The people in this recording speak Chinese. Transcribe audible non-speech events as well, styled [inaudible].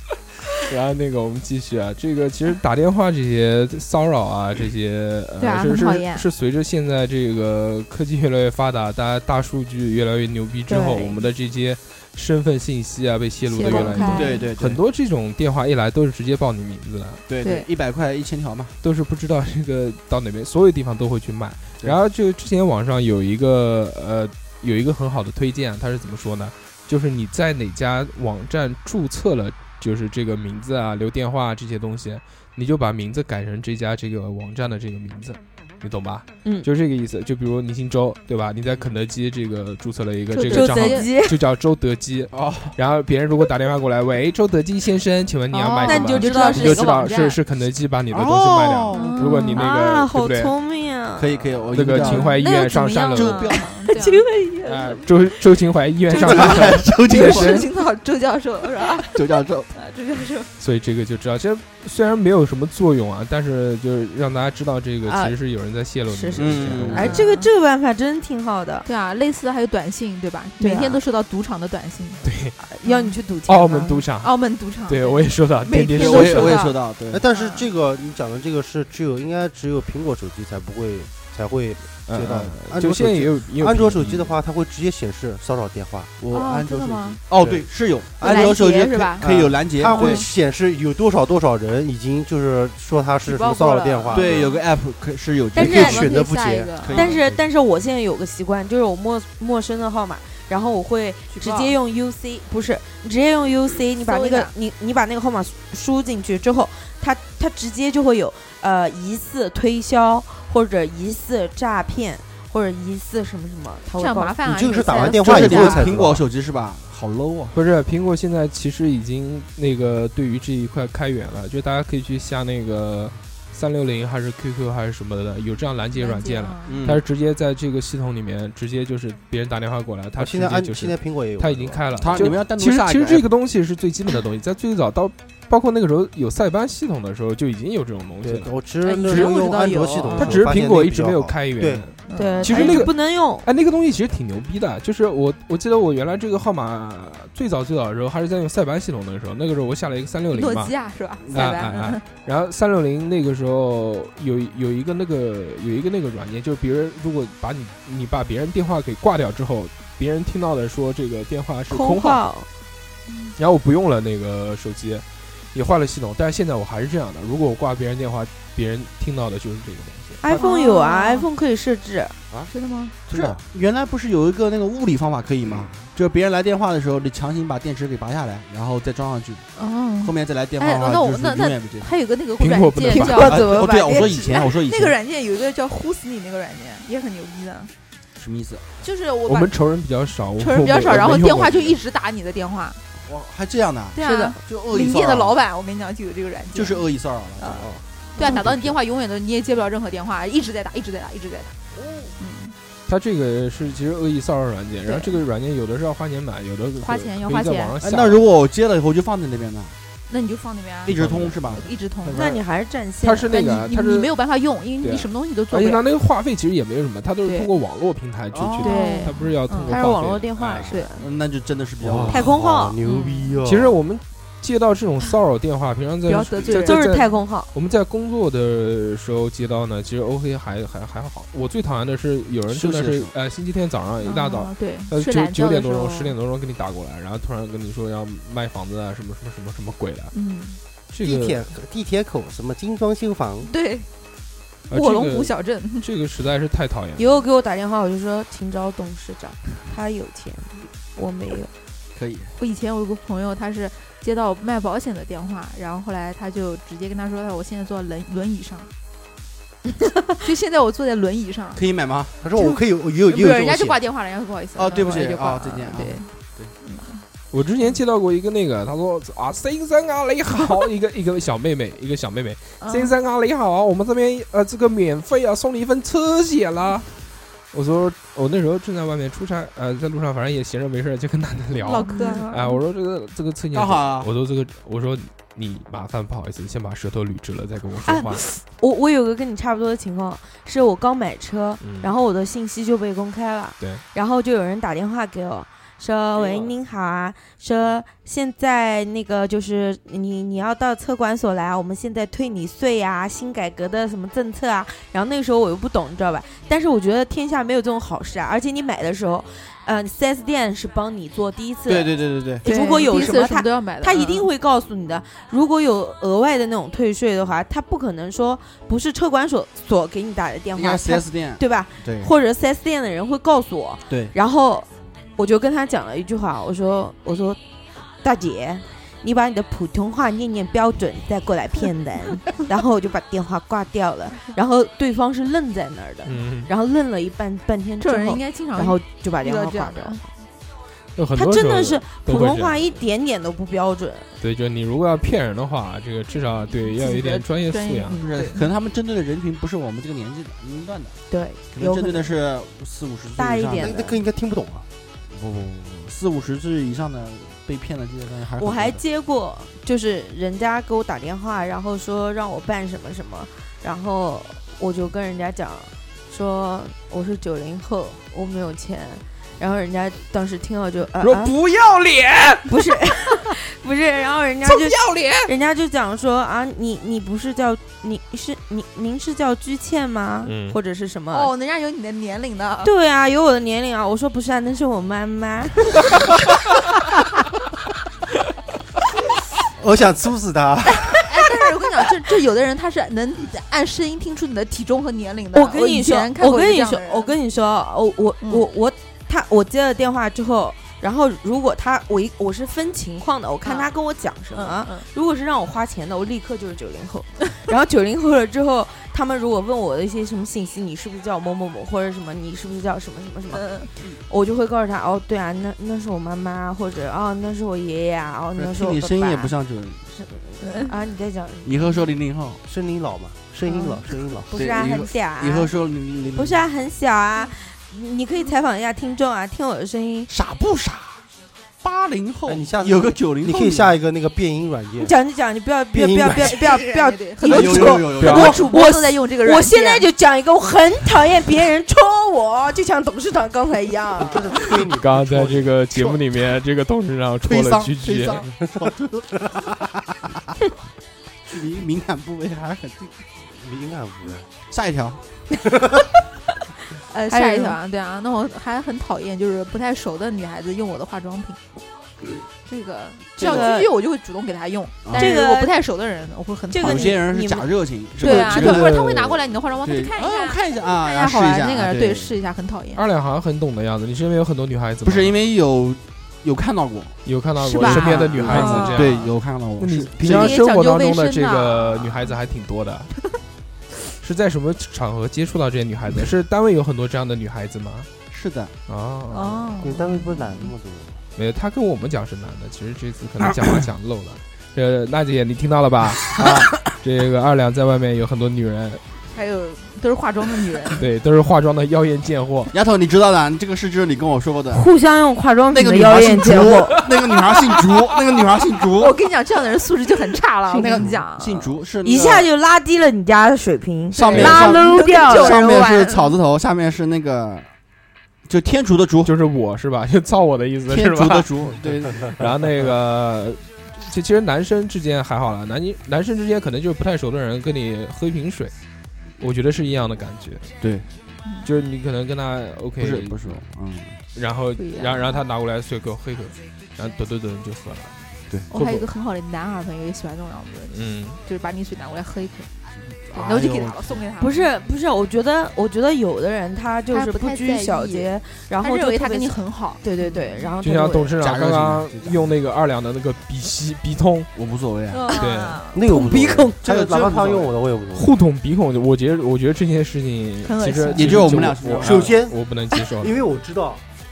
然后那个我们继续啊，这个其实打电话这些骚扰啊，这些对啊呃是很讨厌是是随着现在这个科技越来越发达，大家大数据越来越牛逼之后，对我们的这些身份信息啊被泄露的泄越露来越开多。对对很多这种电话一来都是直接报你名字的，对对对，一百块一千条嘛，都是不知道这个到哪边，所有地方都会去卖。对然后就之前网上有一个呃有一个很好的推荐，它是怎么说呢？就是你在哪家网站注册了，就是这个名字啊、留电话、啊、这些东西，你就把名字改成这家这个网站的这个名字，你懂吧？嗯就这个意思。就比如你姓周，对吧？你在肯德基这个注册了一个周这周个账号， [laughs] 泽基，就叫周德基。哦，然后别人如果打电话过来，喂，周德基先生，请问你要买哦那什么？你就知道道你是就哪知个道网是站。是肯德基把你的东西卖掉。哦嗯如果你那个啊，对好不对聪明啊！可以可以，我那个叫秦淮医那又院怎上么山样楼，周 [laughs] 彪呢？秦对啊淮医啊院，，周周秦淮医院上周山秦淮楼，周这个杰是 [laughs] 周星好，周教授是吧？就叫周，啊周教授，所以这个就知道，这虽然没有什么作用啊，但是就是让大家知道这个啊其实是有人在泄露你的是是这是些东西啊哎，这个这个办法真挺好的，对啊，类似的还有短信对吧？对啊每天都收到赌场的短信，对要你去赌钱吗，澳门哦赌场，澳门赌场。对我也说到哦每天天对天收都我钱也收我也到收到，对哎，，但是这个你讲的这个是只有应该只有苹果手机才不会才会，嗯知道嗯安就卓现在手机也有也有嗯安卓屏手蔽机的，话，它会直接显示骚扰电话，我哦安真卓的手机吗，哦对对，是有有安拦卓手机截可是以吧？可以有拦截，它对会显示有多少多少人已经就是说它举是什报么过骚扰了电话，对，有个 app 可是有这但你是可我以们选择不下一接，个可以但是可以但是我现在有个习惯，就是我陌陌生的号码，然后我会直接用 UC，不是，你直接用 UC，你把搜那一个下你你把那个号码输输进去之后，它它直接就会有呃疑似推销或者疑似诈骗或者疑似什么什么，它这会样告麻诉烦啊！你这个每是打次完电这话是以你后用才苹知果道手机是吧？好 low 啊！不是苹果现在其实已经那个对于这一块开源了，就大家可以去下那个三六零还是 QQ 还是什么的，有这样拦截软件了。啊它是嗯，直接在这个系统里面，直接就是别人打电话过来，它啊直现在接安就是现在苹果也有，它已经开了。它就你们要单独其实下一其个实这 app 个东西是最基本的东西，在最早到包括那个时候有塞班系统的时候就已经有这种东西对，了。我其哎实以那时前候我知用道安卓有系统的时候，它啊只是发现苹果那一比直较没有好开源。对对，其实它那就个不能用，哎，那个东西其实挺牛逼的，就是我我记得我原来这个号码最早最早的时候还是在用塞班系统的时候，那个时候我下了一个三六零诺嘛基，亚是吧？哎塞哎班， [laughs] 哎，然后三六零那个时候有有一个那个有一个那个软件，就是别人如果把你你把别人电话给挂掉之后，别人听到的说这个电话是空号，号，然后我不用了那个手机，也换了系统，但是现在我还是这样的，如果我挂别人电话，别人听到的就是这个东西。 iPhone 有啊哦，iPhone 可以设置，真的吗？真是的原来不是有一个那个物理方法可以吗？就是别人来电话的时候，你强行把电池给拔下来，然后再装上去，后哦，面再来电话哎的话那我就是那那永远不接。还有个那个苹软果不能件拔叫啊怎么哦把对啊，我电说池以前我说以那个前软件有一个叫 Who's 那个软件也很牛逼的，什么意思？就是我我把们仇人比较少，我仇人比较我少，没然后用过电话就这个一直打你的电话。哇，还这样的啊？对是的啊，就恶意骚名店扰的老板，我跟你讲就有这个软件，就是恶意骚扰了。啊哦对啊，打到你电话永远都你也接不了任何电话，一直在打，一直在打，一直在打。嗯，它这个是其实恶意骚扰软件，然后对这个软件有的是要花钱买，有的是花钱要可以花在钱网上哎下，那如果我接了以后就放在那边呢，那你就放那边啊，一直通是吧？一直通。那你还是占线，嗯它是那但个啊呃你它你是你没有办法用，因为对你啊什么东西都做而不且它了。那个话费其实也没有什么，它都是对哦通过网络平台去去的，对它不是要通过它话是费网络电话哎是的，那就真的是比哇较太空号好牛逼哦！其实我们接到这种骚扰电话，平常在不要得罪人在都是在太空号，我们在工作的时候接到呢，其实 OK 还还还好。我最讨厌的是有人真的休息的是时候呃星期天早上一大早。哦对呃，，睡九懒九觉点的多时候钟、十点，多钟给你打过来，然后突然跟你说要卖房子啊，什么什么什么什么鬼的，嗯，这个地铁地铁口什么精装修房，对，呃卧龙湖这个小镇，这个实在是太讨厌了。以后给我打电话，我就说请找董事长，他有钱，我没有。可以。我以前有一个朋友，他是接到卖保险的电话，然后后来他就直接跟他说：“哎我现在坐轮轮椅上， [laughs] 就现在我坐在轮椅上。可以买吗？他哦说我可以，我也有不是”也有人这家就种挂险，电话了，人家说不好意思。哦对不起然后就挂哦了再见啊对，我之前接到过一个那个，他说啊，先生啊，你好， [laughs] 一个一个小妹妹，一个小妹妹，嗯啊先生啊，你好，我们这边呃这个免费啊送你一份车险啦。我说我那时候正在外面出差，呃，在路上反正也闲着没事儿就跟男的聊，唠嗑嗯哎，我说这个这个测验刚好啊我说这个，我说你麻烦不好意思，先把舌头捋直了再跟我说啊话。我我有个跟你差不多的情况，是我刚买车，嗯然后我的信息就被公开了，对，然后就有人打电话给我。说喂，您好啊！说现在那个就是你你要到车管所来啊，我们现在退你税啊，新改革的什么政策啊。然后那个时候我又不懂，你知道吧？但是我觉得天下没有这种好事啊！而且你买的时候，嗯、呃、，4S 店是帮你做第一次对对对对对，对如果有第一什次么什他么都要买的，他一嗯定会告诉你的。如果有额外的那种退税的话，他不可能说不是车管所所给你打的电应话，该他是 4S 店，对吧？嗯对或者 4S 店的人会告诉我，对，然后我就跟他讲了一句话，我说我说大姐，你把你的普通话念念标准再过来骗 [laughs] 人，然后我就把电话挂掉了，然后对方是愣在那儿的，嗯，然后愣了一半半天之这种人后应，该经常然后就把遇电到话这挂样掉的。，有很他多真时候的是都普会通这话样一点点都不标准，对，就是你如果要骗人的话，这个至少对要有一点专业素专业养。不是，可能他们针对的人群不是我们这个年纪的年龄段的，对，可能有可针对能的是四五十岁大一以上的点那的那更应该听不懂啊。不不不不，四五十岁以上的被骗的这些东西还是我很还多的接过，就是人家给我打电话，然后说让我办什么什么，然后我就跟人家讲，说我是九零后，我没有钱。然后人家当时听了就啊说啊，不 [laughs] 要脸，不是，不是，然后人家就要脸，人家就讲说啊，你你不是叫你是您您是叫居倩吗？嗯或者是什么？ [laughs] 哦，人家有你的年龄的，对啊，有我的年龄啊。我说不是啊，那是我妈妈。我想处死他，哎，但是我跟你讲，这这有的人他是能按声音听出你的体重和年龄的。我跟你以说前，看我过跟一你个这说样的，人我跟你说，哦我我嗯我我他我接了电话之后，然后如果他我一我是分情况的，我看啊他跟我讲什嗯么。嗯如果是让我花钱的，我立刻就是九零后。 [laughs] 然后九零后了之后，他们如果问我的一些什么信息，你是不是叫某某某，或者什么，你是不是叫什么什么什么，嗯，嗯我就会告诉他，哦，对啊，那那是我妈妈，或者哦，那是我爷爷啊，哦，那是我听你声音也不像像九零，啊，你在讲什么？以后说零零后，声音老嘛，声音老，声音老。不对是啊，以很后假啊，以后说零零零，不是啊，很小啊。你可以采访一下听众啊，听我的声音，傻不傻？八零后哎，你下次有个九零，你可以下一个那个变音软你件，讲就讲，你不要不要变不音要软不要不要对 [laughs] 不要对对有很有有多主有有播，对有啊很多主播都在用这个软件。我现在就讲一个，我很讨厌别人戳我，就像董事长刚才一 [laughs] 样。真的推你。刚刚在这个节目里面，这个董事长戳推了搡居推居，搡，距离敏感部位还是很近。敏感不是？下一条，呃，还有下一什条啊，对啊，那我还很讨厌就是不太熟的女孩子用我的化妆品。这个这像个居居，我就会主动给她用，啊但是这个如果不太熟的人，我会很这讨个厌有些人你是你假热情，是对吧啊，这他个或者他会拿过来你的化妆包，他对，去看一啊我下，看一下啊，看一然下后好试一玩下，那啊个，对，啊试一下，很讨厌。二两好像很懂的样子。你身边有很多女孩子吗，不是因为有有看到过，有看到是过吧身边的女孩子啊这样？对，有看到过那，你是平常生活当中的这个这也讲究卫个生啊女孩子还挺多的， [laughs] 是在什么场合接触到这些女 [laughs] 孩子？是单位有很多这样的女孩子吗？是的，哦，哦，你单位不是懒那么多？没有，他跟我们讲是男的，其实这次可能讲话讲漏 [laughs] 了。这娜姐，你听到了吧？啊，这个二两在外面有很多女人，还有都是化妆的女人，对，都是化妆的妖艳贱货。丫头，你知道的，这个事就是你跟我说过 [laughs] 的，互相用化妆那品个的女妖孩艳姓竹贱货，，那个女孩姓竹，那个女孩姓竹，我跟你讲，这样的人素质就很差 [laughs] 了。我跟你讲，啊姓竹是那一个下就拉低了你家的水平，上面拉上搂掉有人上了。面是玩草字头，下面是那个就天竺的竹，就是我是吧？就造我的意思天是竺的吧？竹，对， [laughs] 然后那个，其其实男生之间还好啦，男男生之间可能就是不太熟的人跟你喝一瓶水，我觉得是一样的感觉。对，就是你可能跟他 OK，不是不是，嗯，然后不一样然后然后他拿过来随口喝一口，然后噔噔噔就喝了。我还有一个很好的男孩朋友也喜欢这种样子的人，嗯，就是把你水拿过来喝一口，哎然后就给他了，送给他了。不是不是，我觉得我觉得有的人他就他是不不太拘在小意节，然他后认就为特他别跟你喜很好，对对对，哦然后就他像会董事假长热刚情刚就假用那个二两的那个鼻吸鼻通我无所谓啊，嗯对那个我不鼻孔还有哪怕他用我的，我也不用。互捅鼻孔，我觉得我觉得这件事情很恶其心实也其实只有我们俩是这我样首先我不能接受，因为我知道，